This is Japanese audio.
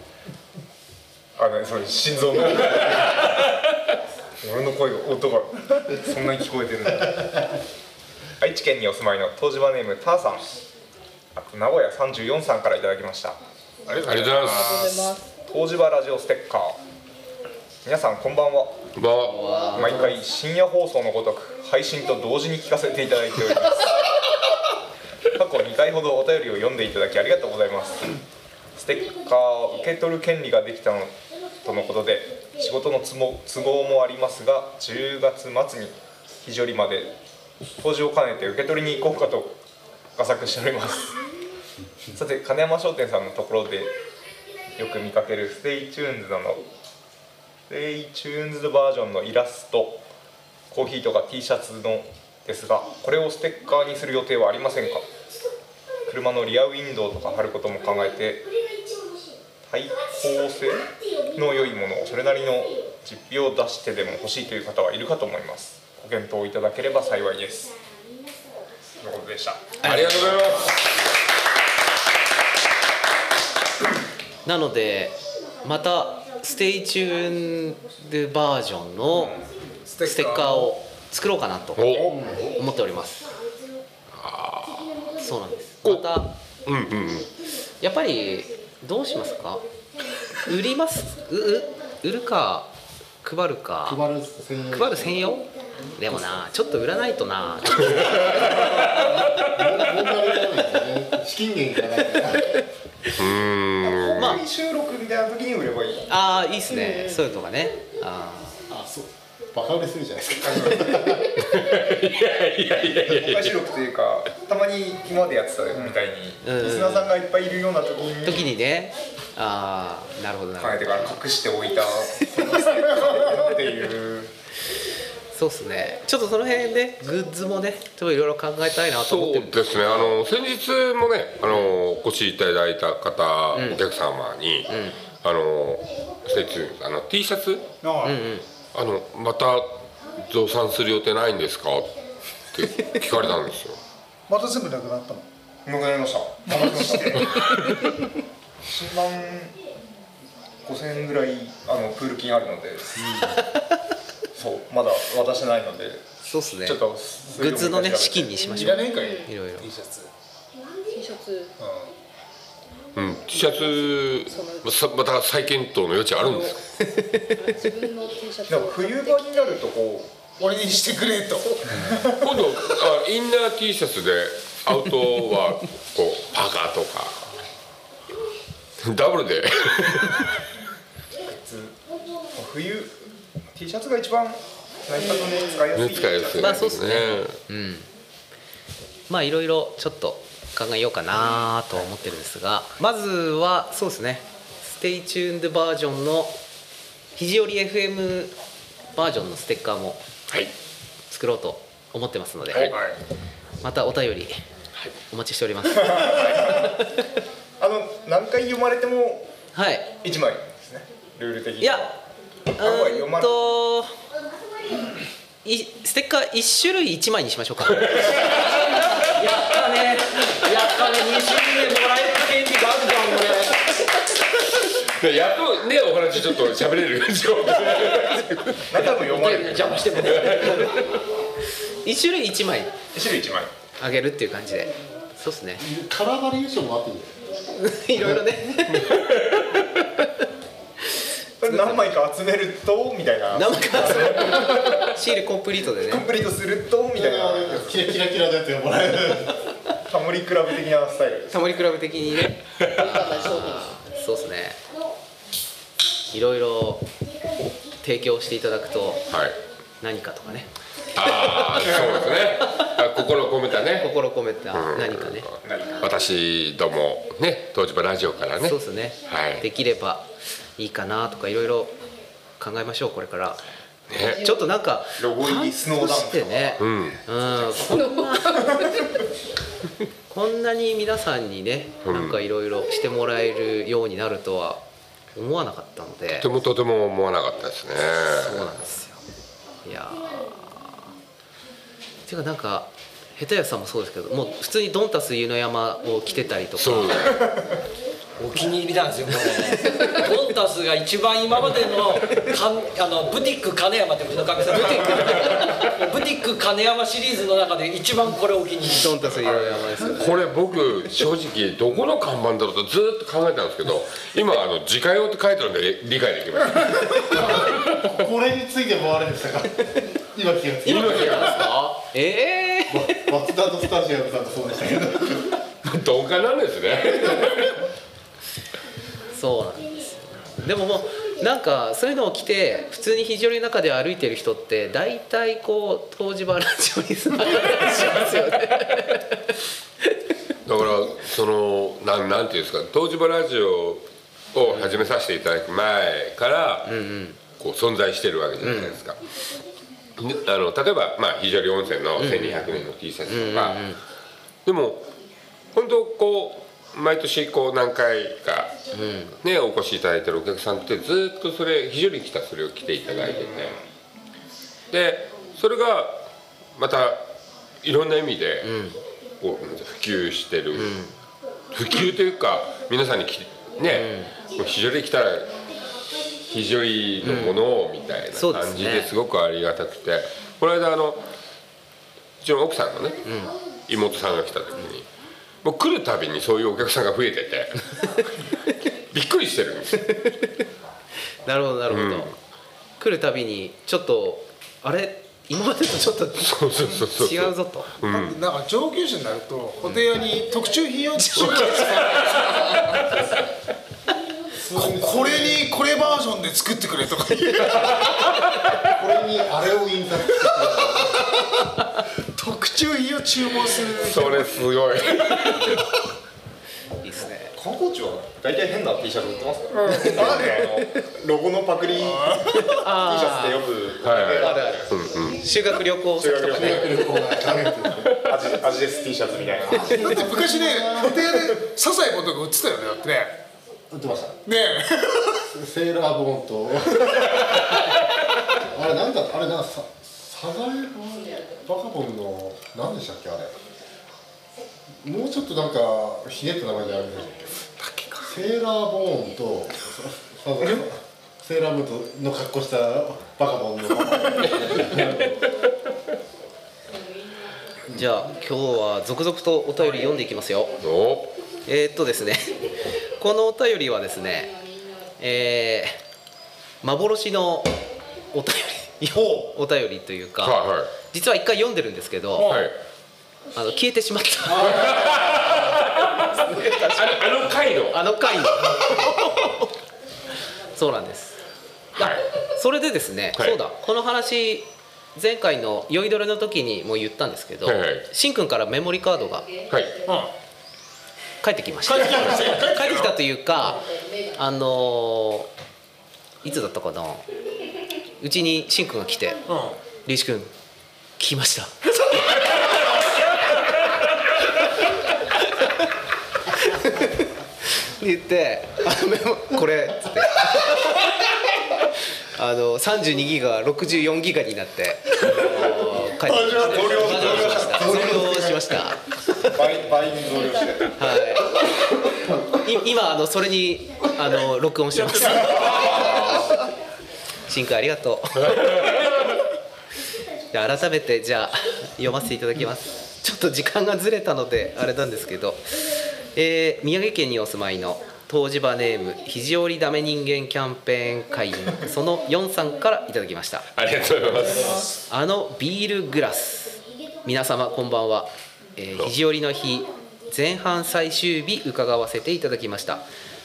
あねそれ心臓の俺の声が音がそんなに聞こえてるんだ愛知県にお住まいの東芝ネームターさんあと名古屋34さんからいただきましたありがとうございまありがとうございます東芝ラジオステッカー皆さんこんばんはすこんばんは毎回深夜放送のごとく配信と同時に聞かせていただいております過去2回ほどお便りを読んでいただきありがとうございますステッカーを受け取る権利ができたのとのことで仕事の都合都合もありますが10月末に非常理まで当時を兼ねて受け取りに行こうかと画策しておりますさて金山商店さんのところでよく見かけるステイチューンズなのレイチューンズバージョンのイラストコーヒーとか T シャツのですがこれをステッカーにする予定はありませんか車のリアウィンドウとか貼ることも考えて対抗性の良いものをそれなりの実費を出してでも欲しいという方はいるかと思いますご検討いただければ幸いですとのことでしたありがとうございますなのでまたステイチューンドバージョンのスステッカーを作ろうかなとお思っておりますそうなんですおまたうんうんうんやっぱりどうしますか売りますうう売るか配るか配る専用配る専用でもなちょっと売らないとな問題がないからね資金源がないからまあ収録みたいな時に売ればいいああいいっすねそういうとかねああそうバカ売れするじゃないですか公開収録というかたまに今までやってたみたいに、うんリスナーさんがいっぱいいるような時ーに時にねああなるほどなる考ほどえてから隠しておいたこのステッカーっていうそうっすねちょっとその辺でグッズもねちょっといろいろ考えたいなと思そっうてるですねあの先日もねあのお越しいただいた方、お客様に、あのステッチューンズあの T シャツの、あのまた増産する予定ないんですかって聞かれたんですよまた全部なくなったのなくなりましたなくなりました1万5000円ぐらいあのプール金あるので、そうまだ渡してないのでそうっすねちょっとグッズのね資金ににしまいしょらうねえかいいろいろ T シャツ T シャツうん T シャツまさまた再検討の余地あるんですか自分の T シャツでをも冬場になるとこう俺にしてくれと今度あインナー T シャツでアウトはこう パーカーとかダブル で冬 T シャツが一番何かとね使いやすい使いやすいまあそうっすねねまあいろいろちょっと考えようかなとは思ってるんですがまずはそうですねステイチューンドバージョンの肘折 FM バージョンのステッカーもはい作ろうと思ってますので、はいまたお便りお待ちしておりますあの何回読まれてもはい一枚ですねルール的にいやうあこれ読ーまんないといステッカー1種類1枚にしましょうかやったねやったね2種類もらえる権利があるじゃんこれでやっとねお話ちょっと喋れるようにしようと何回も読まれるじゃあ押しても一種類一枚一種類一枚あげるっていう感じでそうっ すねカラーバリエーションもあっていいいよろいろねそれ何枚か集めるとみたいな生かシールコンプリートでコンねプリートするとみたいなキラキラキラのやつがもらえるタモリクラブ的なスタイルですタモリクラブ的にねあーそうっすねいろいろ提供していただくとはい何かとかねああそうですねあ心を込めたね心込めた何かね私どもね東芝ラジオからねそうっすねはいできればいいかなとかいろいろ考えましょうこれからねちょっとなんかロゴ入りスノーダウンとしかてねうんうん、こんな こんなに皆さんにね、うんなんかいろいろしてもらえるようになるとは思わなかったのでとてもとても思わなかったですねそうなんですよいやーていうかなんか下手屋さんもそうですけどもう普通にドンタス湯の山を着てたりとかそうだよお気に入りなんですよこれドンタスが一番今までのかんあのブティック金山ってうちのかみさんブティックブティック金山シリーズの中で一番これお気に入りドンタス湯の山ですよねこれ僕正直どこの看板だろうとずっと考えたんですけど今あの「自家用」って書いてるんで理解できますこれについてもあれでしたか今気がつい今た気がええ松田のスタジアムさんもそうでしたけど鈍感なんです ねそうなんですよでももうなんかそういうのを着て普通に肘折りの中で歩いてる人って大体こう東芝ラジオに座ったりしますよねだからそのなんなんていうんですか東芝ラジオを始めさせていただく前から、こう存在してるわけじゃないですか、であの例えば、まあ、非常に温泉の1200年の T シャツとか、でも本当こう毎年こう何回か、ねお越しいただいてるお客さんってずっとそれ非常に来たそれを着ていただいててでそれがまたいろんな意味で、こう普及してる、普及というか皆さんにきね、もう非常に来たら非常にのものをみたいそうなですね感じですごくありがたくて、この間あのうちの奥さんのね、妹さんが来た時にもう来るたびにそういうお客さんが増えてて びっくりしてるんですよ なるほどなるほど、うん来るたびにちょっとあれ今までとちょっとそうそうそうそう違うぞとなんか上級者になるとホテル屋に特注品を出品これにこれバージョンで作ってくれとか言うこれにあれを印刷して特注品を注文する それすごいいいですね観光地は大体変な T シャツ売ってますからね、あのロゴのパク リ T シャツでよくはい、あるある、修学旅行先とかねくるコーナーダメってアジアジです T シャツみたいなだって昔ねホテル屋でサザエことが売ってたよねだってね売ってましたねセーラーボーンと あれなんだあれなんかササザエバカボンの何でしたっけあれもうちょっとなんかひねった名前じゃありませんでしたっけセーラーボーンとササザエセーラームーンの格好したバカボンの名 前じゃあ今日は続々とお便り読んでいきますよおえー、っとですね このお便りはですねえー、幻のお便りお便りというか、は実は一回読んでるんですけいどはいはいあの消えてしまったあのあの回のあの回の そうなんですはいそれでですね、はいそうだこの話前回の酔いどれの時にも言ったんですけど、はいはいしんくんからメモリカードがはい帰ってきました帰ってきたというかあのーいつだったかなうちにしんくんが来て「リーシ君聞きました」って言って「あメモこれ」っつってあの32ギガ64ギガになってあの帰ってきました同僚同僚しました増量しました倍倍に増量してはい。い今あのそれにあの録音してます。シンクありがとう。で改めてじゃあ読ませていただきます。ちょっと時間がずれたのであれなんですけど、えー宮城県にお住まいの東芝ネーム肘折ダメ人間キャンペーン会員その4さんからいただきました。ありがとうございますあのビールグラス皆様こんばんは、えー、肘折の日前半最終日伺わせていただきました